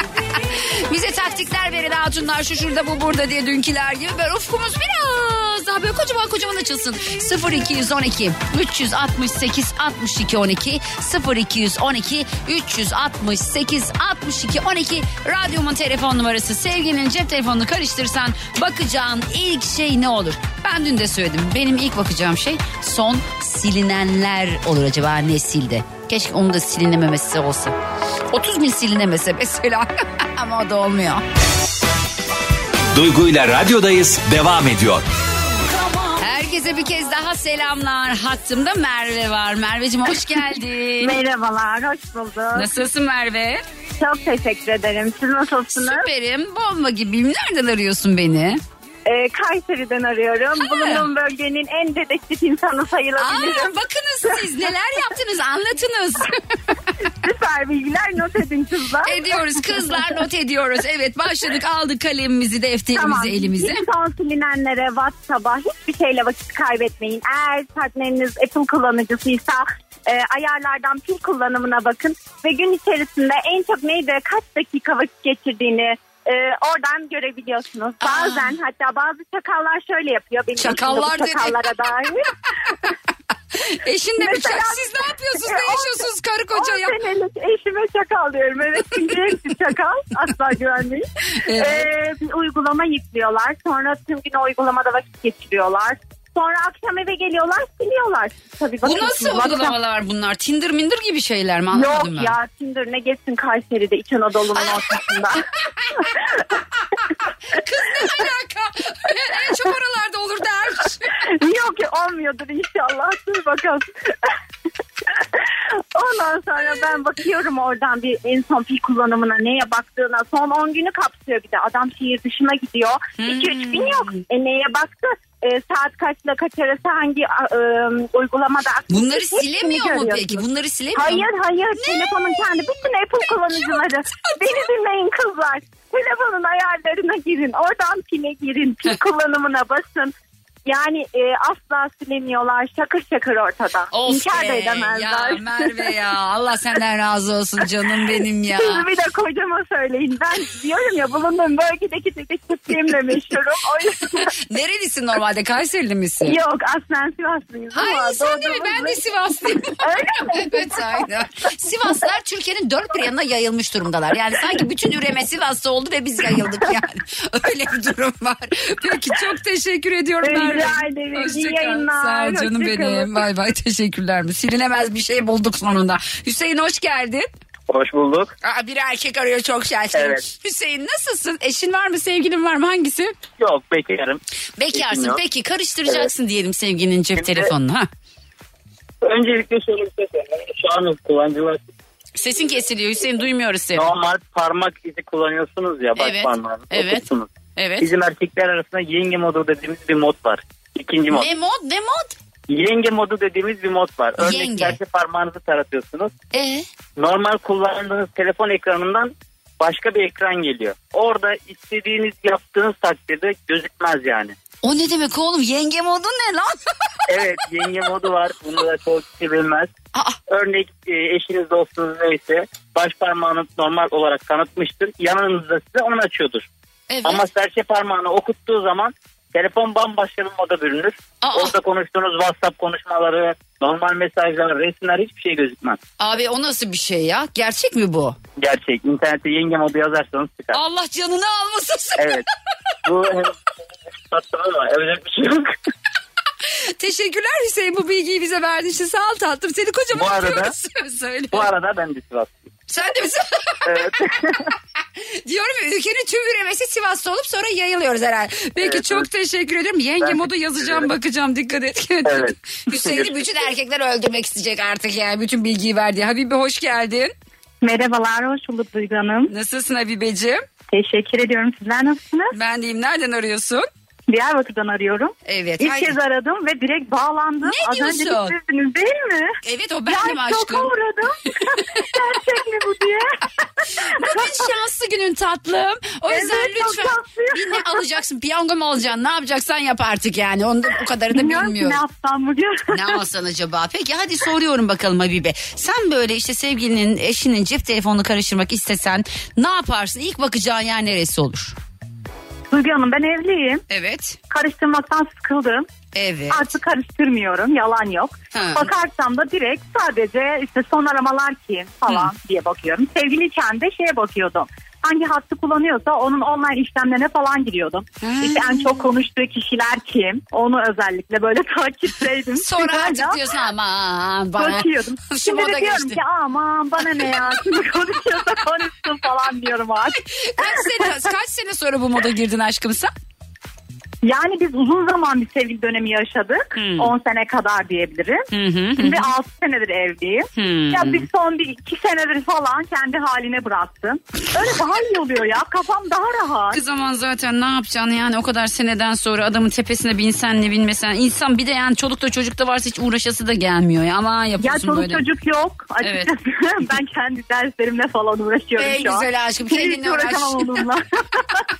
Bize taktikler verin hatunlar şu şurada bu burada diye dünküler gibi böyle ufkumuz biraz daha böyle kocaman kocaman açılsın. 0212 368 62 12 0212 368 62 12 radyomun telefon numarası sevgilinin cep telefonunu karıştırsan bakacağın ilk şey ne olur? Ben dün de söyledim. Benim ilk bakacağım şey son silinenler olur acaba ne sildi? Keşke onun da silinememesi olsa. 30 bin silinemese mesela. Ama o da olmuyor. Duygu ile radyodayız devam ediyor. Herkese bir kez daha selamlar. Hattımda Merve var. Merveciğim hoş geldin. Merhabalar, hoş bulduk. Nasılsın Merve? Çok teşekkür ederim. Siz nasılsınız? Süperim. Bomba gibiyim. Nereden arıyorsun beni? Ee, Kayseri'den arıyorum. Ha. Bulunduğum bölgenin en dedektif insanı Aa, sayılabilirim. bakınız siz neler yaptınız anlatınız. Süper bilgiler not edin kızlar. ediyoruz kızlar not ediyoruz. Evet başladık aldık kalemimizi defterimizi Tamam. elimize. Bir son silinenlere WhatsApp'a hiçbir şeyle vakit kaybetmeyin. Eğer partneriniz Apple kullanıcısıysa e, ayarlardan pil kullanımına bakın ve gün içerisinde en çok neyde kaç dakika vakit geçirdiğini e, oradan görebiliyorsunuz. Aa. Bazen hatta bazı çakallar şöyle yapıyor. Benim Çakallar dedi. çakallara dair. Eşin de? Mesela- Siz ne yapıyorsunuz? Ne yaşıyorsunuz karı koca ya? 10 senelik eşime çakal diyorum. Evet çünkü hepsi çakal. Asla güvenmeyin. Evet. Ee, bir uygulama yüklüyorlar. Sonra tüm gün o uygulamada vakit geçiriyorlar. Sonra akşam eve geliyorlar siliyorlar. Tabii Bu nasıl uygulamalar bunlar? Tinder mindir gibi şeyler mi? Yok ben. ya Tinder ne geçsin Kayseri'de İç Anadolu'nun ortasında. Kız ne alaka? en çok oralarda olur dermiş. Yok ya olmuyordur inşallah. Dur bakalım. Ondan sonra ben bakıyorum oradan bir en son pil kullanımına neye baktığına. Son 10 günü kapsıyor bir de. Adam şehir dışına gidiyor. 2-3 bin yok. E neye baktı? E, saat kaçla kaç arası hangi e, uygulamada aktif? Bunları silemiyor mu peki? Bunları silemiyor Hayır mu? hayır telefonun kendi bütün Apple kullanıcıları. Beni dinleyin kızlar. Telefonun ayarlarına girin. Oradan pile girin. Pil kullanımına basın. Yani e, asla silemiyorlar. Şakır şakır ortada. Of İnkar da be, edemezler. ya Merve ya Allah senden razı olsun canım benim ya. Siz bir de kocama söyleyin. Ben diyorum ya bulunduğum bölgedeki dedektifliğimle meşhurum. O yüzden Nerelisin normalde Kayserili misin? yok aslen Sivaslıyız. ama Ay sen de mi? Ben de Sivaslıyım. Öyle mi? evet aynen. Sivaslılar Türkiye'nin dört bir yanına yayılmış durumdalar. Yani sanki bütün üreme Sivas'ta oldu ve biz yayıldık yani. Öyle bir durum var. Peki çok teşekkür ediyorum Rica ederim. İyi yayınlar. Sağ ol canım benim. Bay bay teşekkürler mi? Silinemez bir şey bulduk sonunda. Hüseyin hoş geldin. Hoş bulduk. Aa, bir erkek arıyor çok şaşkın. Evet. Hüseyin nasılsın? Eşin var mı? Sevgilin var mı? Hangisi? Yok bekarım. Bekarsın. Peki karıştıracaksın diyelim sevginin cep Şimdi- telefonunu. Ha. Öncelikle şöyle bir şey söyleyeyim. Şu an kullanıcılar Sesin kesiliyor Hüseyin duymuyoruz seni. normal parmak izi kullanıyorsunuz ya baş Evet, parmağını. evet. oturttunuz. Evet. Bizim erkekler arasında yenge modu dediğimiz bir mod var. İkinci mod. Ne mod? Ne mod? Yenge modu dediğimiz bir mod var. Örnek Yenge. parmağınızı taratıyorsunuz. Ee? Normal kullandığınız telefon ekranından başka bir ekran geliyor. Orada istediğiniz yaptığınız takdirde gözükmez yani. O ne demek oğlum? Yenge modu ne lan? Evet yenge modu var. Bunu da çok kişi bilmez. Aa, Örnek e, eşiniz dostunuz neyse baş parmağını normal olarak tanıtmıştır. Yanınızda size onu açıyordur. Evet. Ama serçe parmağını okuttuğu zaman telefon bambaşka bir moda bürünür. Aa. Orada konuştuğunuz WhatsApp konuşmaları, normal mesajlar, resimler hiçbir şey gözükmez. Abi o nasıl bir şey ya? Gerçek mi bu? Gerçek. İnternette yenge modu yazarsanız çıkar. Allah canını almasın sen. Evet. Bu sattım ama yapacak bir şey yok. Teşekkürler Hüseyin bu bilgiyi bize verdiğin için. Sağ ol tatlım. Seni kocaman Bu arada-. Söyle. Bu arada ben de Sivaslıyım. Sen de misin? Evet. Diyorum ya ülkenin tüm üremesi Sivas'ta olup sonra yayılıyoruz herhalde. Peki Evet, çok evet. teşekkür ederim. Yenge Ben modu yazacağım ederim. bakacağım dikkat et. Evet. Hüseyin'i bütün erkekler öldürmek isteyecek artık yani bütün bilgiyi verdi. Habibi hoş geldin. Merhabalar, hoş bulduk Duygu Hanım. Nasılsın Habibeciğim? Teşekkür ediyorum. Sizler nasılsınız? Ben deyim nereden arıyorsun? Diyarbakır'dan arıyorum. Evet. İlk haydi. kez aradım ve direkt bağlandım. Ne Az önce diyorsun? sizdiniz değil mi? Evet o ya benim şoka aşkım. uğradım. Gerçek mi bu diye. Bugün şanslı günün tatlım. O yüzden Evet, çok lütfen bir ne alacaksın? Piyango mu alacaksın? Ne yapacaksan yap artık yani. Onu da, o kadarı da Bilmiyorum bilmiyorum. ne yapsam bugün. Ne alsan acaba? Peki hadi soruyorum bakalım Habibe. Sen böyle işte sevgilinin, eşinin cep telefonunu karıştırmak istesen ne yaparsın? İlk bakacağın yer neresi olur? Duygu Hanım ben evliyim. Evet. Karıştırmaktan sıkıldım. Evet. Artık karıştırmıyorum. Yalan yok. Ha. Bakarsam da direkt sadece işte son aramalar kim falan diye bakıyorum. Sevgiliyken de şeye bakıyordum. Hangi hattı kullanıyorsa onun online işlemlerine falan giriyordum. Hmm. İşte en çok konuştuğu kişiler kim? Onu özellikle böyle takipteydim. Sonra artık diyorsun aman bana. Bakıyordum. Şimdi de diyorum geçti. ki aman bana ne ya. Şimdi konuşuyorsa konuşsun falan diyorum artık. Kaç sene, kaç sene sonra bu moda girdin aşkım sen? Yani biz uzun zaman bir sevgili dönemi yaşadık. Hmm. 10 sene kadar diyebilirim. Hı Şimdi 6 senedir evliyim. Hmm. Ya bir son bir iki senedir falan kendi haline bıraktım. Öyle daha iyi oluyor ya. Kafam daha rahat. Kız aman zaten ne yapacaksın yani o kadar seneden sonra adamın tepesine binsen ne binmesen. insan bir de yani çolukta çocukta varsa hiç uğraşası da gelmiyor ya. Aman Ya yapıyorsun çoluk böyle. çocuk yok. Açıkçası ben kendi derslerimle falan uğraşıyorum Ey şu an. güzel aşkım Hiç uğraşamam onunla.